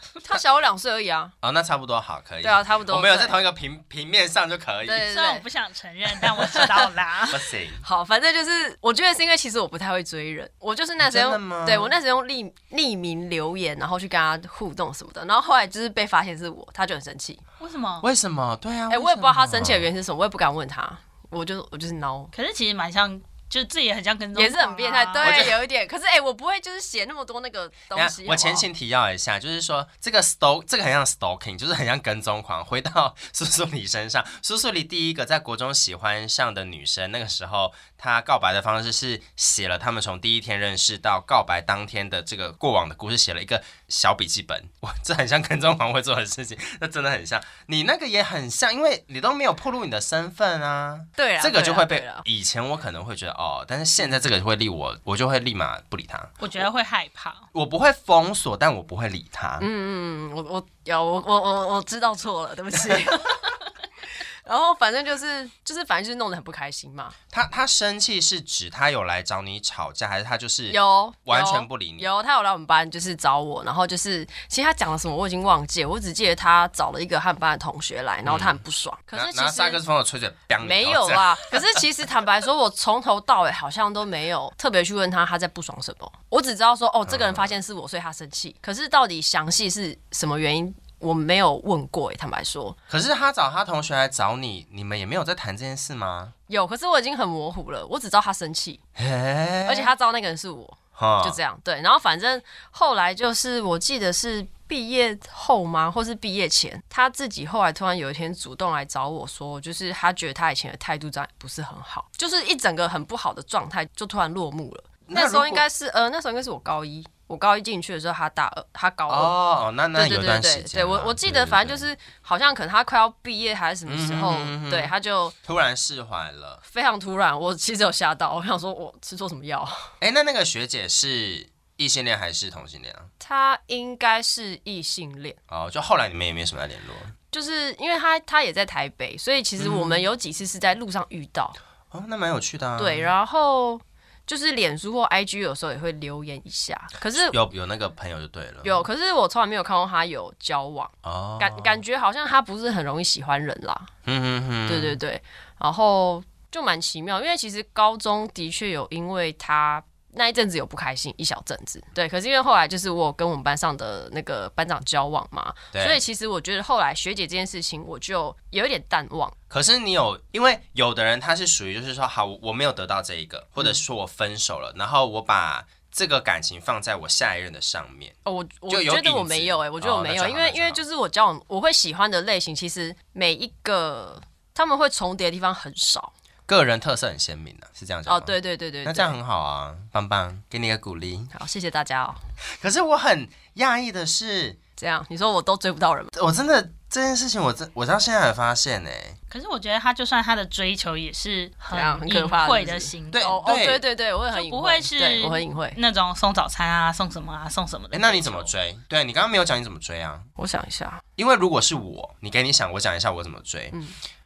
他小我两岁而已啊，哦，那差不多，好，可以。对啊，，差不多。我们有在对同一个平平面上就可以。对对虽然我对不。想承认，但我知道 啦。不行，好，反正就是，我觉得是因为其实我不太会追人，我就是那时真候的吗用，对我那时候用匿匿名留言，然后去跟他互动什么的，然后后来就是被发现是我，他就很生气，为什么？为什么？对啊，哎、哎，我也不知道他生气的原因是什么，我也不敢问他，我就我就是孬，可是其实蛮像，就自己也很像跟踪、啊也是很变态，。我对，有一点，可是哎、我不会就是写那么多那个东等一西下，我前期情提要一下，就是说这个 stalk 这个很像 stalking，就是很像跟踪狂。回到 苏苏里身上，苏苏里第一个在国中喜欢上的女生，那个时候她告白的方式是写了他们从第一天认识到告白当天的这个过往的故事，写了一个小笔记本。哇，这很像跟踪狂会做的事情，那真的很像。你那个也很像，因为你都没有暴露你的身份啊。对啦，这个就会对啊被啦对啦以前我可能会觉得哦，但是现在这个会立我，我就会立马不理他。我觉得会害怕，我不会封锁，但我不会理他。嗯嗯，嗯我我有我我我我知道错了，对不起。 然后反正就是就是反正就是弄得很不开心嘛，他他生气是指他有来找你吵架，还是他就是有完有全不理你？有，他有来我们班，就是找我，然后就是，其实他讲了什么我已经忘记了，我只记得他找了一个他们班的同学来，然后他很不爽。可嗯拿是拿其萨克实斯风的吹嘴，砰你没然有后这样啦。可是其实坦白说，我从头到尾好像都没有特别去问他他在不爽什么，我只知道说哦，这个人发现是我，所以他生气。可是到底详细是什么原因，我没有问过、欸。坦白说，可是他找他同学来找你，你们也没有在谈这件事吗？有，可是我已经很模糊了，我只知道他生气，而 而哎且他知道那个人是我。就这样，样。对，然后反正后来就是我记得是毕业后吗，或是毕业前，他自己后来突然有一天主动来找我说，就是他觉得他以前的态度这样不是很好，就是一整个很不好的状态就突然落幕了。那时如候果应该是呃，那时候应该是我高一，我高一进去的时候他大二，他高二。哦，那那对对有对段时对，间对啊，我我记得，反正对就对是好像可能他快要毕业还是什么时候，嗯哼嗯哼对，他就对突然释怀了。非常突然，我其实有吓到，我想说我吃错什么药。 哎，那那个学姐是异性恋还是同性恋啊？他应该是异性恋。哦，就后来你们也没什么联络。就是因为他他也在台北，所以其实我们有几次是在路上遇到，哦，那蛮有趣的嗯啊。对，然后就是脸书或 IG 有时候也会留言一下，可是有有那个朋友就对了。有，可是我从来没有看过他有交往，哦，感感觉好像他不是很容易喜欢人啦，嗯哼哼，对对对，然后就蛮奇妙，因为其实高中的确有因为他那一阵子有不开心一小阵子，对。可是因为后来就是我有跟我们班上的那个班长交往嘛，对所以其实我觉得后来学姐这件事情我就有一点淡忘。可是你有，因为有的人他是属于就是说，好，我我没有得到这一个，或者说我分手了，然后我把这个感情放在我下一任的上面。哦，我我就有觉得我影子没有哎、我觉得哦我没那就有，好因那为就因为好就是我交往我会喜欢的类型，其实每一个他们会重叠的地方很少。个人特色很鲜明的、啊是这样讲哦，吗，对对对对那对，这样很好啊，棒棒，给你个鼓励。好，谢谢大家哦。可是我很讶异的是，这样你说我都追不到人吗？我真的这件事情我，真我到现在才发现呢、欸可是我觉得他就算他的追求也是很怎样很可隐怕晦是不的是行对动，哦哦，对对对对，我会很就隐不晦会是对我很隐晦。那种送早餐啊、送什么啊、送什么的哎、追求。那你怎么追？对你刚刚没有讲你怎么追啊？我想一下，因为如果是我，你给你想，我讲一下我怎么追。嗯